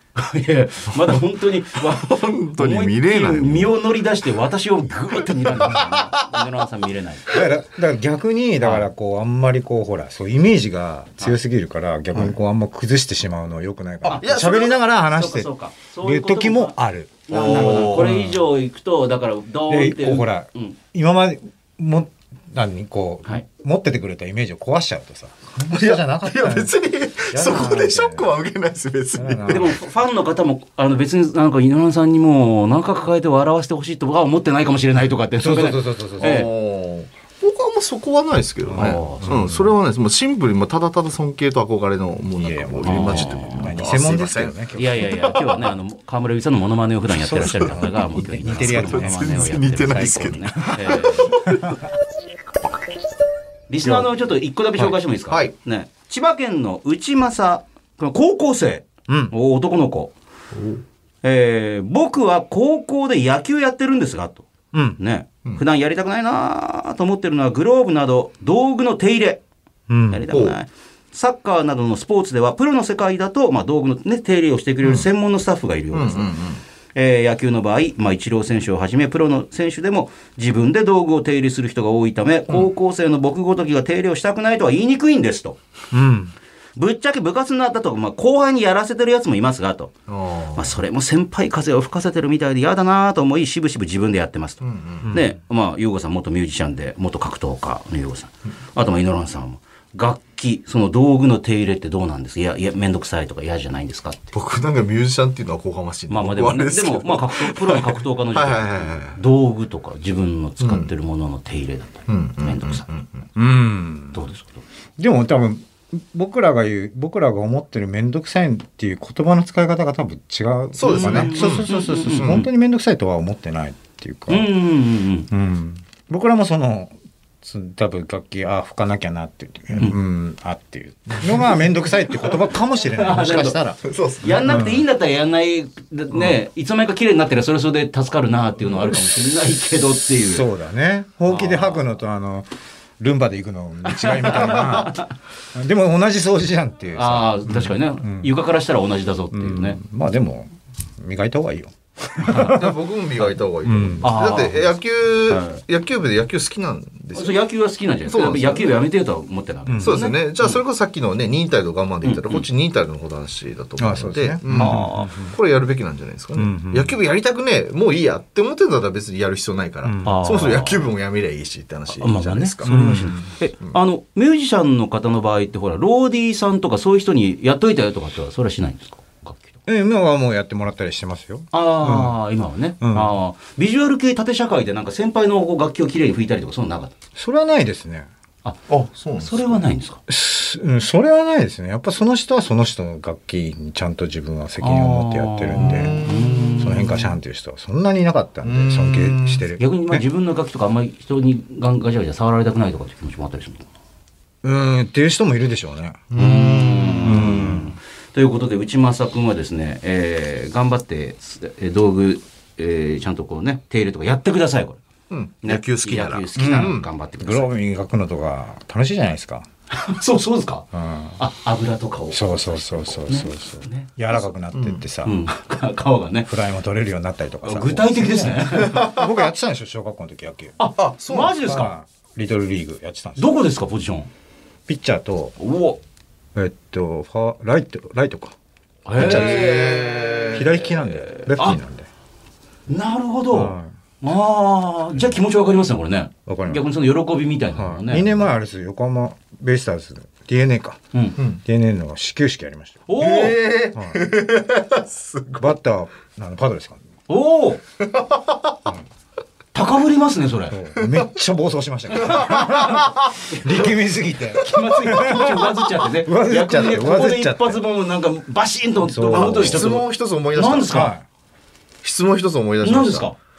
いやまだ本 当に本当に見れない身を乗り出して私をグーッと睨んでますよねイノランさん見れないだからだから逆にだからこうあんまりこうほらそうイメージが強すぎるから逆にこうあんま崩してしまうのよくないかあいらや喋りながら話してそうかそうかそういうること時もある。なるほど おーこれ以上いくとだからドーンでってこうほらうん今までも何こう、はい持っててくれたイメージを壊しちゃうとさいやじゃなかったいや、別に、なそこでショックは受けないです、別に。でもファンの方もあの別になんか井上さんにもお腹抱えて笑わせてほしいとは思ってないかもしれないとかってそうそうそううそうそうそう、ええ僕はもうそこはないですけどね。あうん、それはないです。もうシンプルに、もうただただ尊敬と憧れの、もうなんいやいかやももうう入り混じってまあ偽物ですけどね。今日いやいやいや今日はねあの川村由美さんのモノマネを普段やってらっしゃる方がもう今日似てるやつねモノマネをやってる全然似てないですけど最高のねええリスナーのちょっと一個だけ紹介してもいいですか、はいね、千葉県の内政この高校生、うんお男の子、えー僕は高校で野球やってるんですがとうんね、普段やりたくないなと思ってるのはグローブなど道具の手入れ、うんやりたくないサッカーなどのスポーツではプロの世界だと、まあ、道具の、ね、手入れをしてくれる専門のスタッフがいるようです、えー野球の場合、まあ、イチロー選手をはじめプロの選手でも自分で道具を手入れする人が多いため高校生の僕ごときが手入れをしたくないとは言いにくいんですとうんぶっちゃけ部活になったと、まあ、後輩にやらせてるやつもいますがと、まあ、それも先輩風を吹かせてるみたいで嫌だなと思いしぶしぶ自分でやってますと、でまあ優吾さん元ミュージシャンで元格闘家の優吾さんあとまあイノランさんも楽器その道具の手入れってどうなんですいやいや面倒くさいとか嫌じゃないんですかって僕なんかミュージシャンっていうのはこがましいんまあまあで僕も、はね、れですけどもまあ格闘プロの格闘家の時はいはいはいは代い道具とか自分の使ってるものの手入れだったり面倒くさいうんどうですかでも多分僕らが言う僕らが思ってる面倒くさいっていう言葉の使い方が多分違うそうですねかそうそうそうそうそう本当に面倒くさいとは思ってないっていうか、うんうんうんうんうん僕らもそのそ多分楽器あ吹かなきゃなっていう、うんあっていうのが 面倒くさいっていう言葉かもしれ ないもしかしたらそうっすねやんなくていいんだったらやんない、ね、いつの間にか綺麗になってるそれはそれで助かるなっていうのはあるかもしれないけどっていう。そうだねほうきで吐くのとあのルンバで行くのの違いみたい なでも同じ掃除じゃんっていうさ、ああ、確かにね、床からしたら同じだぞっていうね。うんまあでも磨いた方がいいよいや僕も磨いた方がいいと思います、うんだって野球、は野球部で野球好きなんですそよう野球は好きなんじゃないですか。そうですやっぱ野球部やめてよとは思ってない。そうですよね、じゃあそれこそさっきのね忍耐と我慢で言ったら、こっち忍耐の方の話だと思うあそのうで,、ですねうんああこれやるべきなんじゃないですかね、うんうん野球部やりたくねえもういいやって思ってたら別にやる必要ないから、うんあーそもそも野球部もやめりゃいいしって話じゃあまあまなあいでね、すそか、れはしないえ、あの、ミュージシャンの方の場合って、ほら、ローディーさんとかそういう人にやっといたよとかっては、それはしないんですか楽器とかえ今はもうやってもらったりしてますよ。ああ、今はね、うんああ。ビジュアル系縦社会でなんか先輩のこう楽器をきれいに拭いたりとか、そういうのなかっそれはないですね。あそうなんですた。それはないんです かすうん、それはないですね。やっぱその人はその人の楽器にちゃんと自分は責任を持ってやってるんあで、その変化シャンっていう人はそんなにいなかったんで、尊敬してる。逆にまあ自分の楽器とかあんまり人にガンガチャガチャ触られたくないとかって気持ちもあったりするのかなうん、っていう人もいるでしょうね。ということで内政君はですね、えー頑張ってすえー道具、えーちゃんとこうね手入れとかやってくださいこれ、うんね野球好きなら野球好きなら頑張ってくだグさい、ローブ磨くのとか楽しいじゃないですか。そうそうですか、うん。あ油とかをそうそうそうそうそうそう。ね柔らかくなってってさ、うん、 か皮がねフライも取れるようになったりとかさ。具体的ですね僕やってたんでしょ、小学校の時野球。あマジですかうんリトルリーグやってたんですよ。どこですかポジションピッチャーと、おえっと、ファライト、ライトか。おへえ左利きなんで、レフティーなんで。なるほど、はいああ、じゃあ気持ちわかりますね、これね。わかります逆にその喜びみたいなのはもい、ね。 2年前あれですよ横浜ベイスターズの DNA か、うん。 DNA の始球式やりましたよおお、えーバッターはあのパドレスかおお高ぶりますね、それ。 めっちゃ暴走しましたけど力みすぎて気まずい気持ち上ずっちゃってね。上ずっちゃって逆にねここで上ずっ一ちゃって発もなんかバシンとドカンとした質と問を一つ思い出した。何ですかは質問一つ思い出しました。何ですか